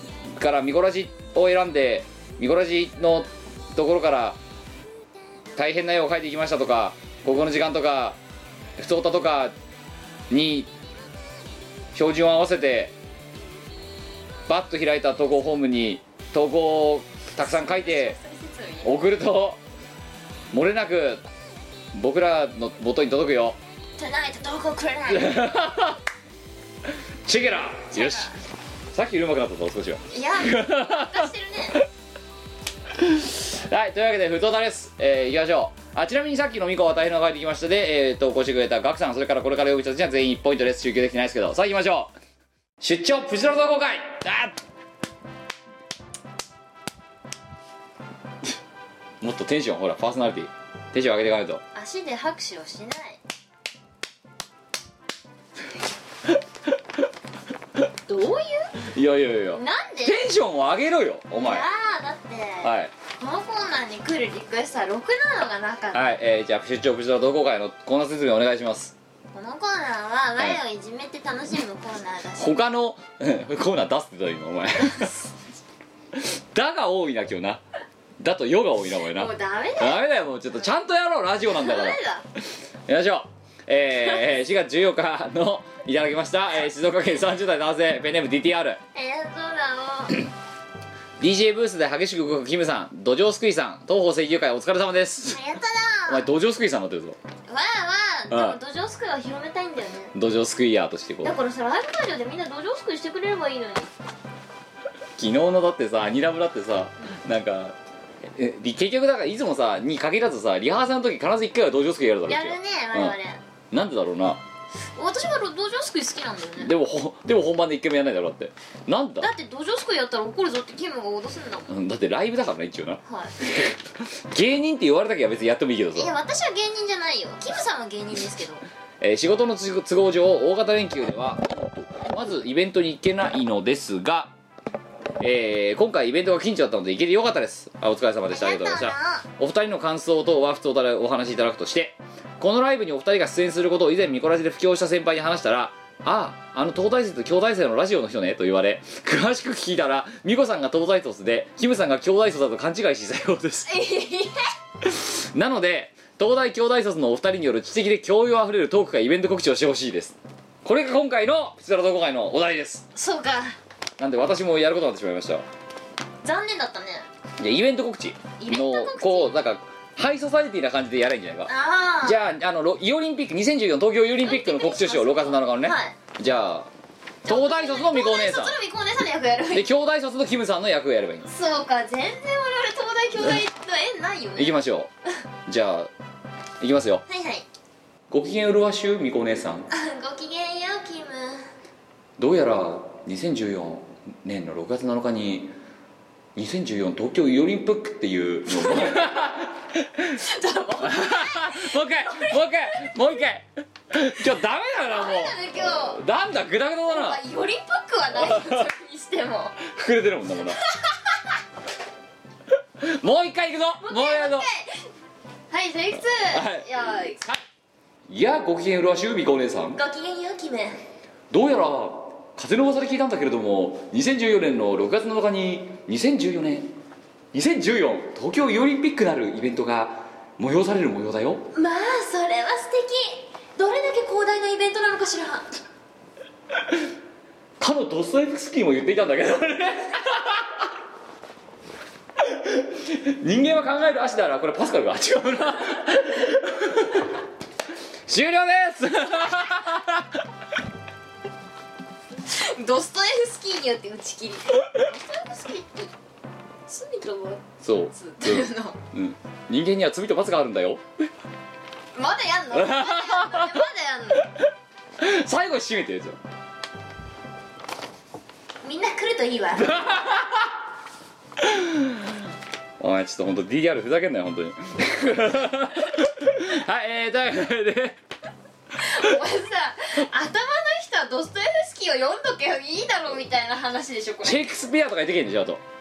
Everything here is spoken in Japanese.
から「ミコラジ」を選んでミコラジのところから大変な絵を描いてきましたとか高校の時間とか普通歌とかに標準を合わせてバッと開いた投稿フォームに投稿をたくさん書いて送ると漏れなく僕らの元に届くよじゃないと投稿くれないいチェケラよしさっきよりうまくなったぞ少しは や化してるねはいというわけで不当だですえー、いきましょうあちなみにさっきのみこは大変なのが書いてきましたで、えー、投稿してくれたガクさんそれからこれから呼ぶ人たちには全員1ポイントです集計できてないですけどさあ行きましょう出張プチロー同好会あー もっとテンションほらパーソナリティテンション上げていかない足で拍手をし ないどういうといやいやいやいやなんでいテンションを上げろよお前やーだって、はいこのコーナーに来るリクエストはろくなのがなかった、はい、えー、じゃあ出張プチロー同好会のコーナー説明お願いしますこのコーナーは我をいじめて楽しむコーナーだし、他のうんコーナー出すって言った今お前だが多いな今日なだとよが多いなお前なもうダメだよダメだよもうちょっとちゃんとやろうラジオなんだダかメらだやりましょうえーえー4月14日のいただきました、えー静岡県30代男性ペンネーム DTRDJ えー、そうだもうブースで激しく動くキムさん土壌すくいさん東方請求会お疲れ様ですあやっおたな前土壌すくいさんになってるぞわあうわあんでも土壌すくいは広めたいんだよね土壌すくいヤーとしてこうだからさライブ会場でみんな土壌すくいしてくれればいいのに昨日のだってさアニラブだってさなんかええ結局だからいつもさに限らずさリハーサルの時必ず一回は同情すくいやるだろうやるね我々、うんなんでだろうな私は土壌すくい好きなんだよねでもほでも本番で一回もやらないだろうだってなんだだって土壌すくいやったら怒るぞってキムが脅すんだもんうんだってライブだからね一応なはい芸人って言われたきゃ別にやってもいいけどいやさ、私は芸人じゃないよキムさんは芸人ですけどえー仕事の都合都合上大型連休ではまずイベントに行けないのですが、えー今回イベントが近所だったので行けてよかったですあお疲れ様でしたありがとうございましたお二人の感想等は普通からお話しいただくとしてこのライブにお二人が出演することを以前ミコラジで布教した先輩に話したら「あああの東大生と京大生のラジオの人ね」と言われ詳しく聞いたらミコさんが東大卒でキムさんが京大卒だと勘違いしさようですなので東大京大卒のお二人による知的で教養あふれるトークかイベント告知をしてほしいですこれが今回のプチドラ同好会のお題ですそうかなんで私もやることになってしまいました残念だったねでイベント告知イベントの告知こうなんかハイソサイティな感じでやれんじゃないかああじゃゃああのロイオリンピック2014東京イオリンピックの告知をしよう6月7日のね、はいじゃあ東大卒のみこお姉さそんれみこお姉さんの役やるで兄弟卒のキムさんの役をやればいいのそうか全然我々東大京大と縁ないよねいきましょうじゃあいきますよはいはい ご機嫌うるわしゅうみこお姉さんごきげんようキムどうやら2014年の6月7日に2014東京イオリンピックっていうのをもう一回もう一回もう一回今日ダメだなも今日うなんだグダグダだなまあよりパックはないよそれにしても膨れてるもんなもんな もう一回いくぞ もうやるぞ はいテイクはい2よーいいやご機嫌うるわしゅうみこお姉さんごきげんようキムどうやら風の噂で聞いたんだけれども2014年の6月7日に2014年2014東京イオリンピックなるイベントが催される模様だよまあそれは素敵どれだけ広大なイベントなのかしらかのドストエフスキーも言っていたんだけどね人間は考える足だからこれパスカルが違うな終了ですドストエフスキーによって打ち切りドストエフスキーって罪と罰そう、っていうのうん、人間には罪と罰があるんだよまだ やんのまだやんの最後に締めてるやつよみんな来るといいわお前ちょっと本当 DDR ふざけんなよ本当に はいえー、ということでお前さ頭の人はドストエフスキーを読んどけばいいだろうみたいな話でしょこれシシェイクスピアとか言ってけんでしょあと